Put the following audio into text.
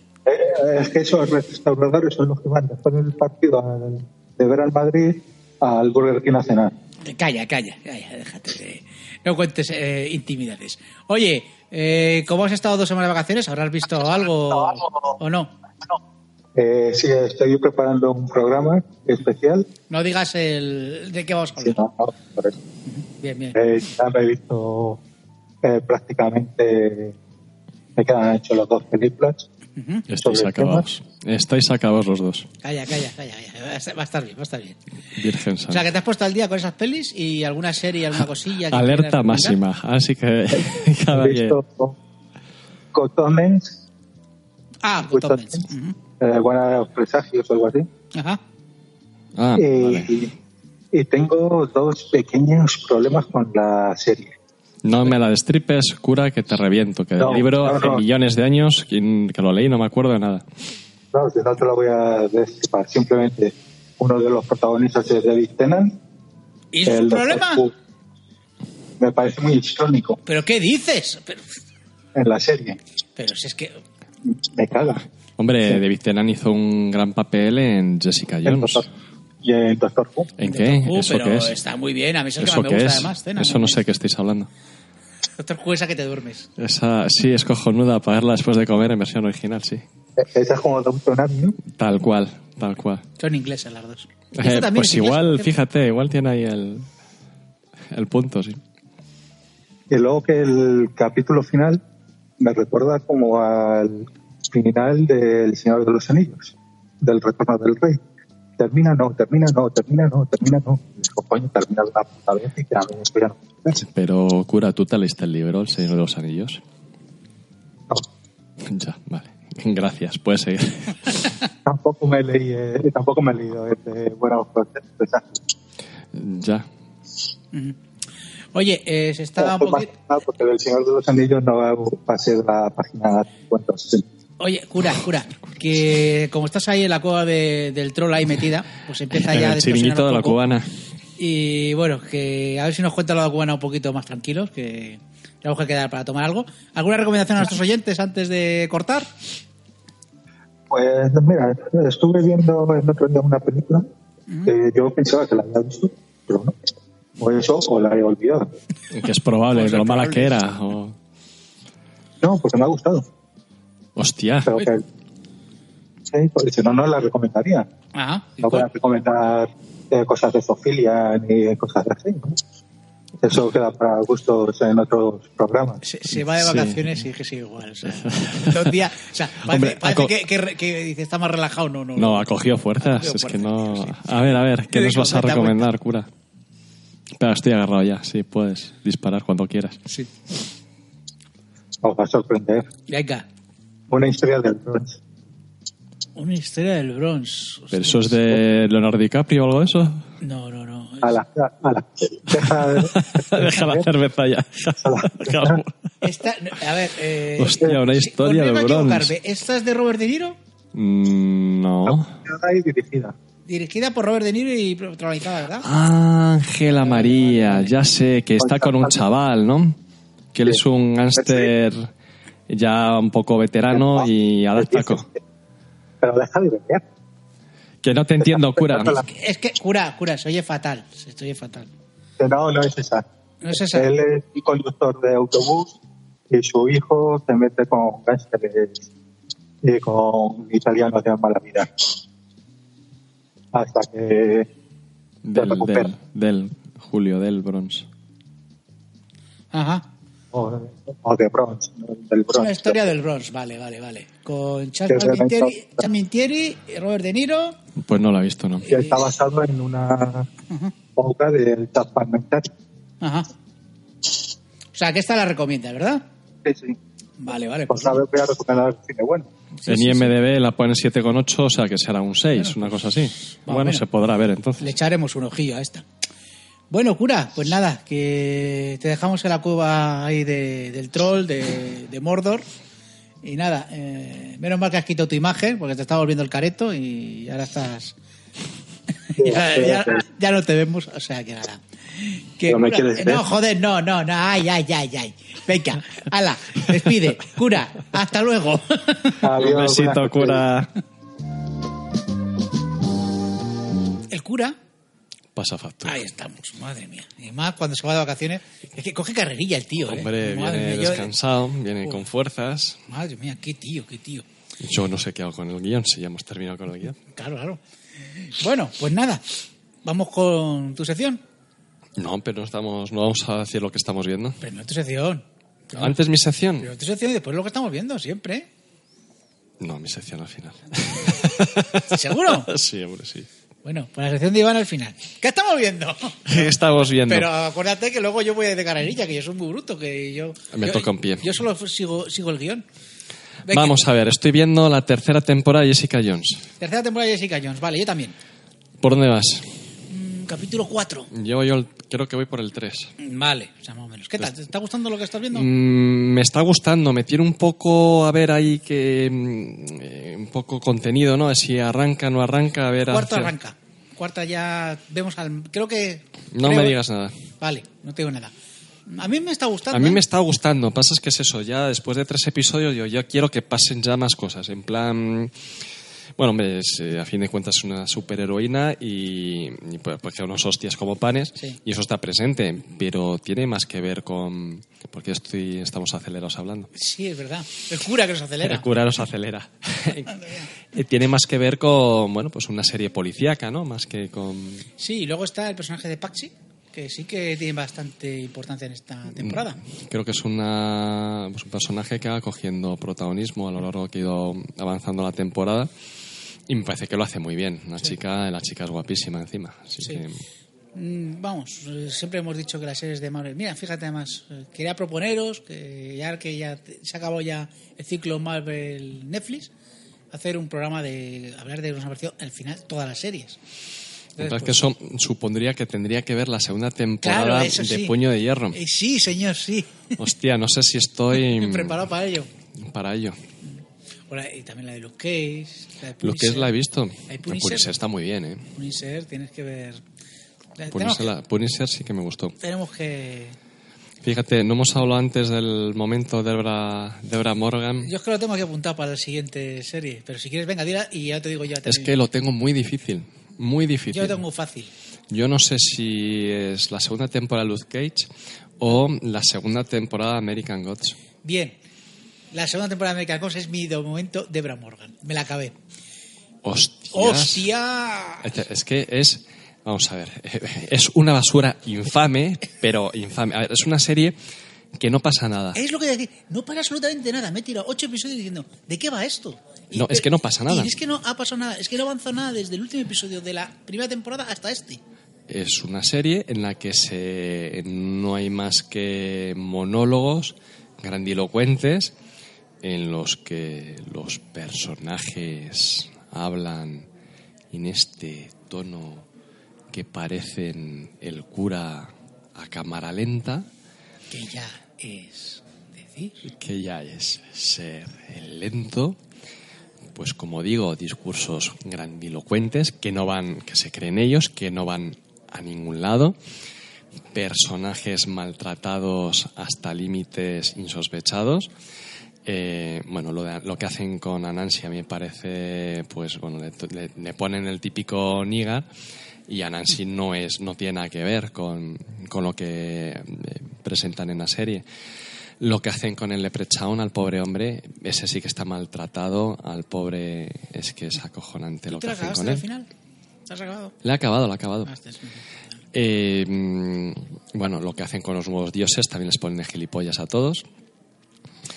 eh, es que esos restauradores son los que van después del partido al- de ver al Madrid al Burger King a cenar. Calla, calla, calla, déjate. de- no cuentes eh, intimidades. Oye, eh, ¿cómo has estado dos semanas de vacaciones? ¿Habrás visto algo o no? Eh, sí, estoy preparando un programa especial. No digas el de qué vamos a Sí, hablar. no, no, por eso. Bien, bien. Eh, ya me he visto eh, prácticamente. Me quedan hechos las dos películas. Ujú. Estáis Sobre acabados. Estáis acabados los dos. Calla, calla, calla, calla. Va a estar- Va a estar bien, va a estar bien. Virgen O sea, Santa. que te has puesto al día con esas pelis y alguna serie, alguna cosilla. que Alerta quieras recomendar. máxima. Así que cada He día. visto Cotones, Ah, Good Tom Hanks. Omens, Ujú. eh, Buenos Presagios o algo así. Ajá. Ah, Eh, vale. y, y tengo dos pequeños problemas con la serie. No me la destripes, cura, que te reviento. Que del No, libro no, hace no. millones de años quien- que lo leí no me acuerdo de nada. No, si no te lo voy a destripar. Simplemente uno de los protagonistas es David Tennant. ¿Y es un Doctor problema? Who. Me parece muy histrónico ¿Pero qué dices? Pero, en la serie. pero si es que. Me caga. Hombre, David Tennant hizo un gran papel en Jessica El Jones. Doctor- y el Doctor Who. ¿En qué? Uh, ¿Eso pero qué es? está muy bien. A mí es el que ¿Eso más me qué gusta, es? además. ¿eh? Cena, Eso no sé qué estáis hablando. Doctor Who, esa que te duermes. Esa sí es cojonuda para verla después de comer en versión original, sí. E- Esa es como Doctor Who, ¿no? Tal cual, tal cual. Son inglesas las dos. Eh, Esta también pues es inglesa, igual, ¿eh? fíjate, igual tiene ahí el, el punto, sí. Y luego que el capítulo final me recuerda como al final del Señor de los Anillos, del Retorno del Rey. Termina, no, termina, no, termina, no, termina, no. Y dijo, coño, termina de una puta vez y que a mí esto ya no me interesa. Pero, cura, ¿tú te leíste el libro, El Señor de los Anillos? No, Ya, vale. Gracias, puedes seguir. tampoco me leí, eh, tampoco me he leído este Buenos Presagios. ya. Oye, eh, se está un Fue más poquito. que nada porque del Señor de los Anillos no pasé de la página 50 o 60. Oye, cura, cura, que como estás ahí en la cueva de- del troll ahí metida, pues empieza ya a el chiringuito distorsionar de un la poco. cubana. Y bueno, que a ver si nos cuenta la cubana un poquito más tranquilos, que tenemos que quedar para tomar algo. ¿Alguna recomendación a nuestros oyentes antes de cortar? Pues mira, estuve viendo el otro día una película que yo pensaba que la había visto, pero no. O eso, o la he olvidado. Que es probable, de lo mala que era. o- No, porque me ha gustado. Hostia. Pero que, sí, porque si no, no la recomendaría. Ajá. No voy a recomendar eh, cosas de zoofilia ni cosas así. ¿no? Eso queda para gustos en otros programas. Se, se va de Sí. vacaciones y que sigue igual. O sea, dos días. O sea, parece, Hombre, parece aco- que, que re- que dice está más relajado. No, no. No, ha cogido fuerzas. Acogió Es que no. fuerzas, A ver, a ver, ¿qué Sí, nos vas a cuenta, recomendar, cura? Pero estoy agarrado ya, sí, puedes disparar cuando quieras. Sí. Os va a sorprender. Venga. Una historia del bronce. Una historia del Bronx. ¿Pero eso es de Leonardo DiCaprio o algo de eso? No, no, no. A la, a la, deja, Deja la cerveza ya. Cabrón. Esta, no, a ver, eh, Hostia, una si- historia volviendo del a Bronx. equivocarme, ¿Esta es de Robert De Niro? Mm, No. y dirigida. Dirigida por Robert De Niro y protagonizada, ¿verdad? Ángela María, ya sé que está con un chaval, ¿no? Que él es un gángster ya un poco veterano y ahora está co- Pero deja de beber. Que no te entiendo, cura. Es que, cura, cura, se oye fatal. Se oye fatal. No, no es esa. No es esa. Él es un conductor de autobús y su hijo se mete con gánsteres y eh, con italianos de mala vida. Hasta que Del, del, del, Julio, del Bronx. Ajá. o, o de Bronx, ¿no? del Es una Bronx. historia del Bronx, vale, vale, vale. Con Que Charles se Mintieri, reencuentra. Robert De Niro. Pues no la he visto, ¿no? que está basado en una Ajá. obra del Chapman Mental. Ajá. O sea, que esta la recomiendas, ¿verdad? Sí, sí. Vale, vale. Pues a ver, voy a recomendar cine bueno. en IMDB la ponen 7,8, o sea que será un 6, una cosa así. Va, bueno, bueno. se podrá ver Le entonces. echaremos un ojillo a esta. Bueno, cura, pues nada, que te dejamos en la cueva ahí de- del troll, de, de Mordor. Y nada, eh, menos mal que has quitado tu imagen, porque te estaba volviendo el careto y ahora estás... ya, ya- ya no te vemos, o sea que nada. Que, Pero me cura, quieres eh, ver. no, joder, no, no, no, ay, ay, ay, ay. Venga, ala, despide, cura, hasta luego. Adiós, Un besito, buenas cura. el cura Pasa factura. Ahí estamos, madre mía. Y más cuando se va de vacaciones. Es que coge carrerilla el tío, ¿eh? Hombre, Madre viene mía, yo- descansado, viene Uf. con fuerzas. Madre mía, qué tío, qué tío. Yo no sé qué hago con el guión, si ya hemos terminado con el guión. Claro, claro. Bueno, pues nada. Vamos con tu sección. No, pero no, estamos, no vamos a decir lo que estamos viendo. Primero tu sección. Ah. ¿Antes mi sección? Primero tu sección y después lo que estamos viendo, siempre. ¿eh? No, mi sección al final. ¿Seguro? sí, hombre, sí. Bueno, pues la sección de Iván al final. ¿Qué estamos viendo? ¿Qué estamos viendo? Pero acuérdate que luego yo voy de carrerilla, que yo soy muy bruto, que yo... Me yo- toca un pie. Yo solo sigo, sigo el guión. Venga, Vamos a ver, estoy viendo la tercera temporada de Jessica Jones. Tercera temporada de Jessica Jones. Vale, yo también. ¿Por dónde vas? Mm, capítulo 4. Yo, yo el- creo que voy por el 3. Vale, o sea, más o menos. Pues ¿Qué tal? ¿Te está gustando lo que estás viendo? Mm, me está gustando, me tiene un poco a ver ahí que mm, eh, un poco contenido, ¿no? Si arranca, no arranca, a ver. Cuarta hacia- arranca. Cuarta ya vemos al... Creo que... No creo- me digas nada. Vale, no te digo nada. A mí me está gustando. A mí me ¿eh? está gustando, pasa es que es eso, ya después de tres episodios yo ya quiero que pasen ya más cosas, en plan... Bueno, hombre, es, eh, a fin de cuentas es una superheroína y, y pues, pues, que unos hostias como panes Sí. y eso está presente, pero tiene más que ver con... porque estoy, estamos acelerados hablando. Sí, es verdad. El cura que nos acelera. El cura nos acelera. Eh, tiene más que ver con, bueno, pues una serie policíaca, ¿no? Más que con... Sí, y luego está el personaje de Paxi, que sí que tiene bastante importancia en esta Mm. temporada. Creo que es una, pues un personaje que va cogiendo protagonismo a lo largo que ha ido avanzando la temporada. Y me parece que lo hace muy bien. La, chica, la chica es guapísima encima. así Sí. que- Mm, Vamos, eh, siempre hemos dicho que las series de Marvel. Mira, fíjate además, eh, quería proponeros que ya que ya te- se acabó ya el ciclo Marvel Netflix, hacer un programa de hablar de nos ha parecido al final todas las series. Me Entonces, parece que pues, eso supondría que tendría que ver la segunda temporada Claro, de eso sí. Puño de Hierro. eh, sí, señor, sí. Hostia, no sé si estoy mm, Preparado para ello. para ello. O la- y también la de Luke Cage. La de Lo que es Punisher. la he visto. Hay Punisher. Punisher. está muy bien, ¿eh? Punisher, tienes que ver. Eh, Tenemos Punisher, que, la- Punisher sí que me gustó. tenemos que- Fíjate, no hemos hablado antes del momento de Debra, Debra Morgan. Yo es que lo tengo que apuntar para la siguiente serie. Pero si quieres, venga, dila y ya te digo yo. Es también. que lo tengo muy difícil. Muy difícil. Yo lo tengo muy fácil. Yo no sé si es la segunda temporada de Luke Cage o la segunda temporada de American Gods. Bien. La segunda temporada de American Gods es mi de momento Debra Morgan. Me la acabé. Hostias. Este, ¡Hostia! Es que es. Vamos a ver. Es una basura infame, pero infame. A ver, es una serie que no pasa nada. Es lo que decir. No para absolutamente nada. Me he tirado ocho episodios diciendo, ¿de qué va esto? No, es que no pasa nada. y es que no ha pasado nada. Es que no avanzó nada desde el último episodio de la primera temporada hasta este. Es una serie en la que se, no hay más que monólogos grandilocuentes en los que los personajes hablan en este tono que parecen el cura a cámara lenta, Que ya es decir. que ya es ser el lento, pues como digo, discursos grandilocuentes que no van, que se creen ellos, que no van a ningún lado, personajes maltratados hasta límites insospechados. Eh, bueno, lo, de- lo que hacen con Anansi a mí me parece, pues bueno, le, le- le ponen el típico nigar y Anansi no es, no tiene nada que ver con, con lo que eh, presentan en la serie lo que hacen con el leprechaun al pobre hombre, ese sí que está maltratado, al pobre es que es acojonante lo que ¿Te la hacen acabaste con al él. final? ¿Te has acabado? Le ha acabado, le ha acabado. Ah, este es- Eh, mm, bueno, lo que hacen con los nuevos dioses también les ponen de gilipollas a todos.